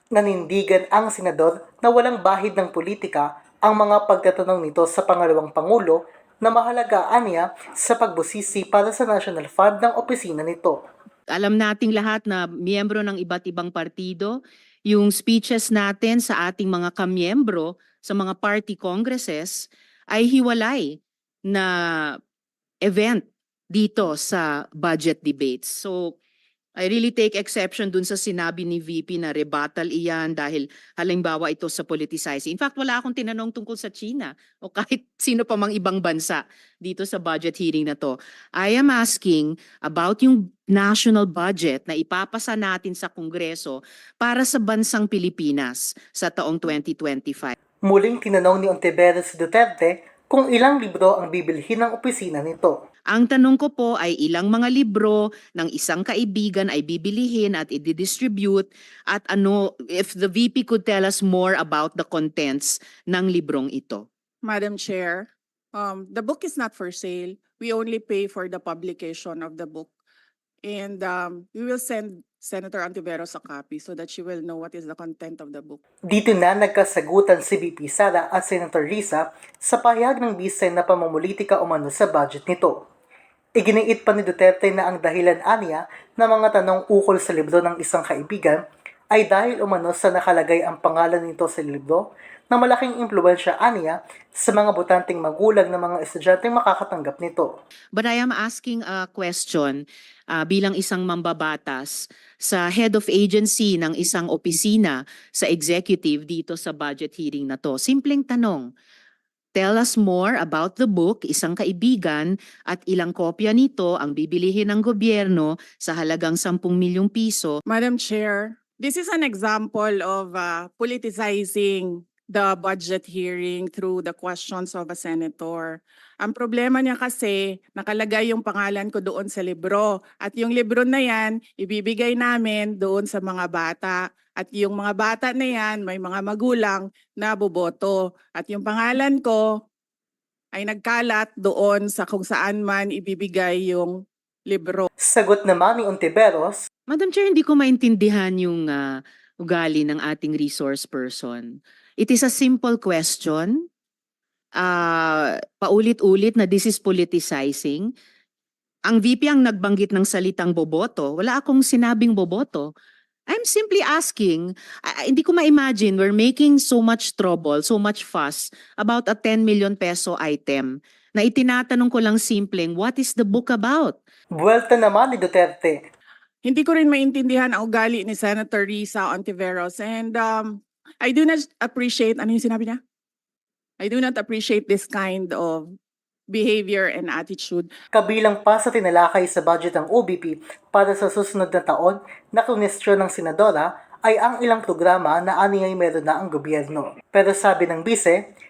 Nanindigan ang senador na walang bahid ng politika ang mga pagtatanong nito sa pangalawang pangulo na mahalagaan niya sa pagbusisi para sa National Fund ng opisina nito. Alam nating lahat na miyembro ng iba't ibang partido, yung speeches natin sa ating mga kamiyembro sa mga party congresses ay hiwalay na event dito sa budget debates. So I really take exception dun sa sinabi ni VP na rebuttal iyan dahil halimbawa ito sa politicizing. In fact, wala akong tinanong tungkol sa China o kahit sino pa mang ibang bansa dito sa budget hearing na to. I am asking about yung national budget na ipapasa natin sa Kongreso para sa bansang Pilipinas sa taong 2025. Muling tinanong ni Ontiveros Duterte kung ilang libro ang bibilhin ng opisina nito. Ang tanong ko po ay ilang mga libro ng isang kaibigan ay bibilihin at i-distribute at ano if the VP could tell us more about the contents ng librong ito. Madam Chair, um, the book is not for sale. We only pay for the publication of the book. And um, we will send Senator Antiveros a copy so that she will know what is the content of the book. Dito na nagkasagutan si VP Sara at Senator Risa sa pahayag ng bisay na pamumulitika umano sa budget nito. Iginiit pa ni Duterte na ang dahilan aniya na mga tanong ukol sa libro ng isang kaibigan ay dahil umano sa nakalagay ang pangalan nito sa libro na malaking impluensya aniya sa mga botanteng magulang ng mga estudyanteng makakatanggap nito. But I am asking a question ah, bilang isang mambabatas sa head of agency ng isang opisina sa executive dito sa budget hearing na to. Simpleng tanong. Tell us more about the book, Isang Kaibigan, at ilang kopya nito ang bibilihin ng gobyerno sa halagang 10 milyong piso. Madam Chair, this is an example of uh, politicizing the budget hearing through the questions of a senator. Ang problema niya kasi, nakalagay yung pangalan ko doon sa libro. At yung libro na yan, ibibigay namin doon sa mga bata. At yung mga bata na yan, may mga magulang na boboto. At yung pangalan ko ay nagkalat doon sa kung saan man ibibigay yung libro. Sagot naman ni Ontiveros, Madam Chair, hindi ko maintindihan yung ah, ugali ng ating resource person. It is a simple question. Ah, paulit-ulit na this is politicizing. Ang VP ang nagbanggit ng salitang boboto. Wala akong sinabing boboto. I'm simply asking, ah, hindi ko ma-imagine we're making so much trouble, so much fuss about a 10 million peso item na itinatanong ko lang simpleng, what is the book about? Buwelta naman ni Duterte. Hindi ko rin maintindihan ang ugali ni Senator Risa Ontiveros and um, I do not appreciate, ano yung sinabi niya? I do not appreciate this kind of behavior and attitude. Kabilang pa sa tinalakay sa budget ng OBP para sa susunod na taon na kunestyon ng Senadora ay ang ilang programa na aniyay meron na ang gobyerno. Pero sabi ng bise,